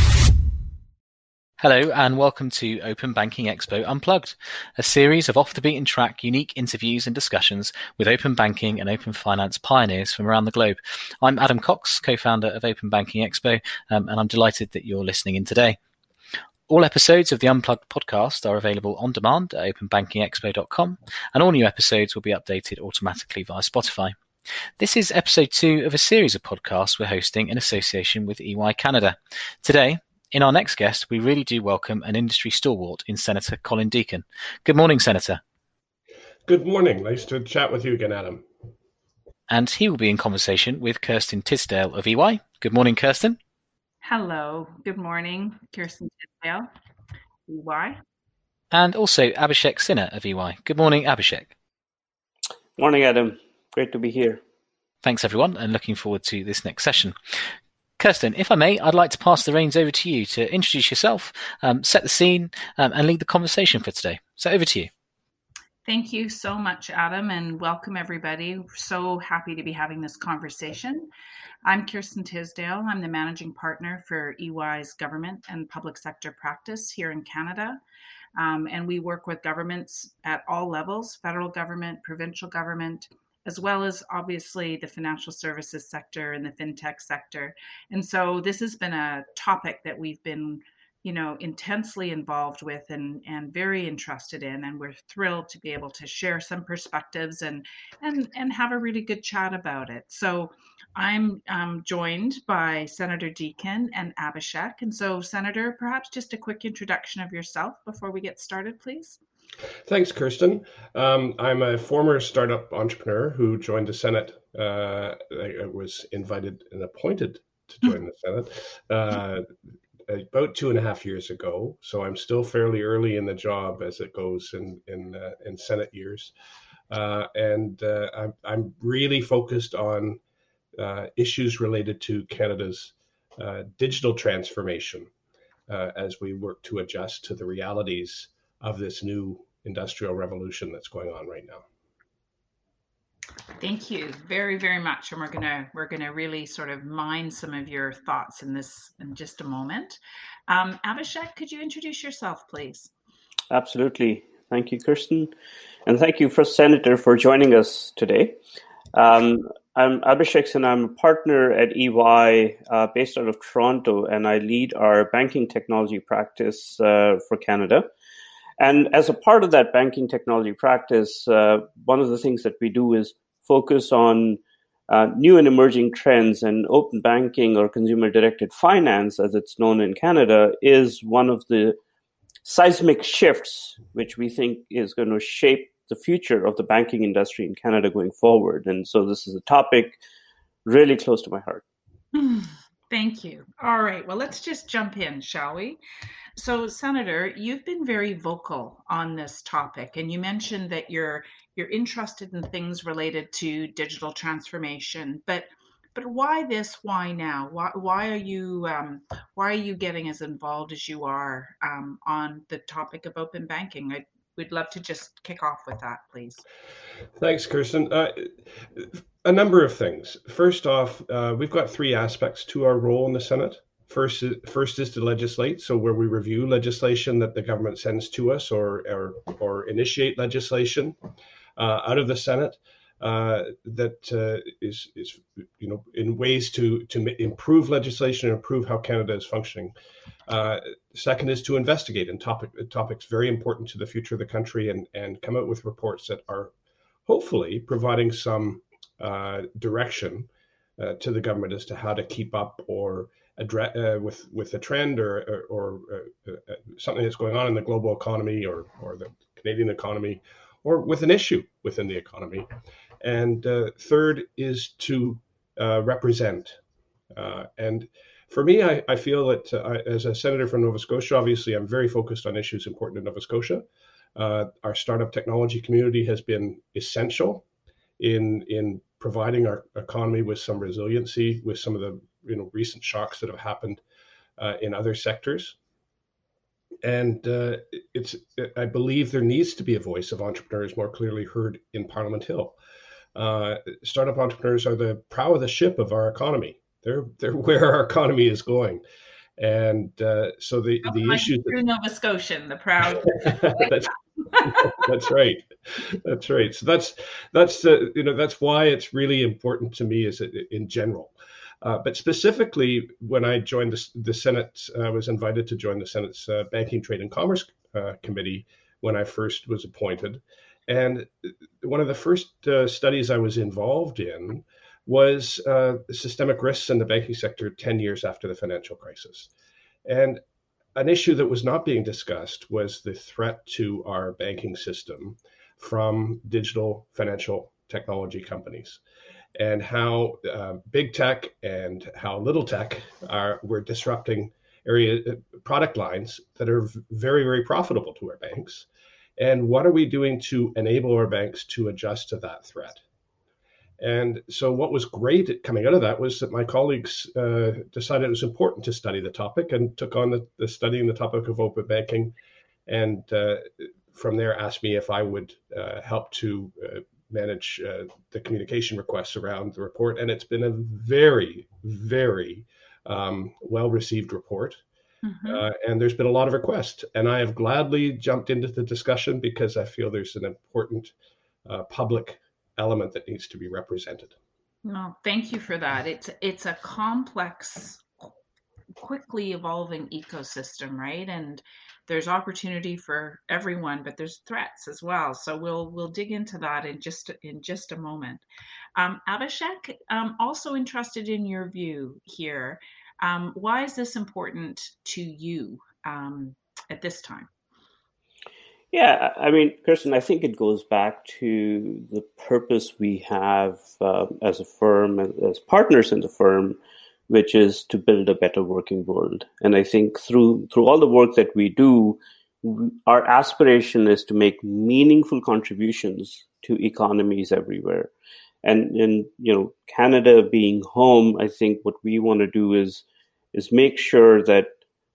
Hello, and welcome to Open Banking Expo Unplugged, a series of off the beaten track, unique interviews and discussions with open banking and open finance pioneers from around the globe. I'm Adam Cox, co founder of Open Banking Expo, um, and I'm delighted that you're listening in today. All episodes of the Unplugged podcast are available on demand at openbankingexpo.com, and all new episodes will be updated automatically via Spotify. This is episode two of a series of podcasts we're hosting in association with EY Canada. Today, in our next guest, we really do welcome an industry stalwart in Senator Colin Deacon. Good morning, Senator. Good morning. Nice to chat with you again, Adam. And he will be in conversation with Kirsten Tisdale of EY. Good morning, Kirsten. Hello, good morning, Kirsten Tisdale, EY. And also Abhishek Sinha of EY. Good morning, Abhishek. Morning, Adam. Great to be here. Thanks, everyone, and looking forward to this next session. Kirsten, if I may, I'd like to pass the reins over to you to introduce yourself, um, set the scene, um, and lead the conversation for today. So over to you. Thank you so much, Adam, and welcome everybody. So happy to be having this conversation. I'm Kirsten Tisdale. I'm the managing partner for EY's government and public sector practice here in Canada. Um, and we work with governments at all levels federal government, provincial government, as well as obviously the financial services sector and the fintech sector. And so this has been a topic that we've been you know intensely involved with and and very interested in and we're thrilled to be able to share some perspectives and and and have a really good chat about it so i'm um, joined by senator deacon and abhishek and so senator perhaps just a quick introduction of yourself before we get started please Thanks, Kirsten. Um, I'm a former startup entrepreneur who joined the Senate. Uh, I was invited and appointed to join the Senate uh, about two and a half years ago. So I'm still fairly early in the job as it goes in in uh, in Senate years, uh, and uh, I'm I'm really focused on uh, issues related to Canada's uh, digital transformation uh, as we work to adjust to the realities of this new industrial revolution that's going on right now. Thank you very, very much. And we're gonna we're gonna really sort of mine some of your thoughts in this in just a moment. Um, Abhishek, could you introduce yourself, please? Absolutely. Thank you, Kirsten, and thank you, First Senator, for joining us today. Um, I'm Abhishek and I'm a partner at EY uh, based out of Toronto, and I lead our banking technology practice uh, for Canada. And as a part of that banking technology practice, uh, one of the things that we do is focus on uh, new and emerging trends, and open banking or consumer directed finance, as it's known in Canada, is one of the seismic shifts which we think is going to shape the future of the banking industry in Canada going forward. And so this is a topic really close to my heart. Thank you. All right. Well, let's just jump in, shall we? So, Senator, you've been very vocal on this topic, and you mentioned that you're you're interested in things related to digital transformation. But but why this? Why now? Why why are you um, why are you getting as involved as you are um, on the topic of open banking? I, we'd love to just kick off with that, please. Thanks, Kirsten. Uh, a number of things. First off, uh, we've got three aspects to our role in the Senate. First, first is to legislate, so where we review legislation that the government sends to us, or or, or initiate legislation uh, out of the Senate uh, that uh, is is you know in ways to to improve legislation and improve how Canada is functioning. Uh, second is to investigate in topic topics very important to the future of the country and and come out with reports that are hopefully providing some uh, direction uh, to the government as to how to keep up or address with with a trend or or, or something that's going on in the global economy or or the Canadian economy or with an issue within the economy. And uh, third is to uh, represent. and for me, I, I feel that I, as a senator from Nova Scotia, obviously, I'm very focused on issues important to Nova Scotia. our startup technology community has been essential in in providing our economy with some resiliency with some of the you know recent shocks that have happened uh, in other sectors. and uh, it's I believe there needs to be a voice of entrepreneurs more clearly heard in Parliament Hill. Uh, startup entrepreneurs are the prow of the ship of our economy. They're they're where our economy is going, and uh, so the oh, the issue. That... Nova Scotian, the proud. that's, that's right, that's right. So that's that's uh, you know that's why it's really important to me as in general. Uh, but specifically, when I joined the, the Senate, I was invited to join the Senate's uh, Banking, Trade, and Commerce uh, Committee when I first was appointed. And one of the first uh, studies I was involved in was uh, systemic risks in the banking sector 10 years after the financial crisis. And an issue that was not being discussed was the threat to our banking system from digital financial technology companies and how uh, big tech and how little tech are we're disrupting area uh, product lines that are very very profitable to our banks and what are we doing to enable our banks to adjust to that threat? And so what was great coming out of that was that my colleagues uh, decided it was important to study the topic and took on the, the studying the topic of open banking. And uh, from there asked me if i would uh, help to uh, manage uh, the communication requests around the report, and it's been a very, very um, well received report. Mm-hmm. Uh, and there's been a lot of requests, and I have gladly jumped into the discussion because I feel there's an important uh, public element that needs to be represented. No, thank you for that. It's it's a complex, quickly evolving ecosystem, right? And there's opportunity for everyone, but there's threats as well. So we'll we'll dig into that in just in just a moment. Um, Abhishek, um, also interested in your view here. Um, why is this important to you um, at this time? Yeah, I mean, Kirsten, I think it goes back to the purpose we have uh, as a firm, as partners in the firm, which is to build a better working world. And I think through through all the work that we do, our aspiration is to make meaningful contributions to economies everywhere. And in you know Canada being home, I think what we want to do is is make sure that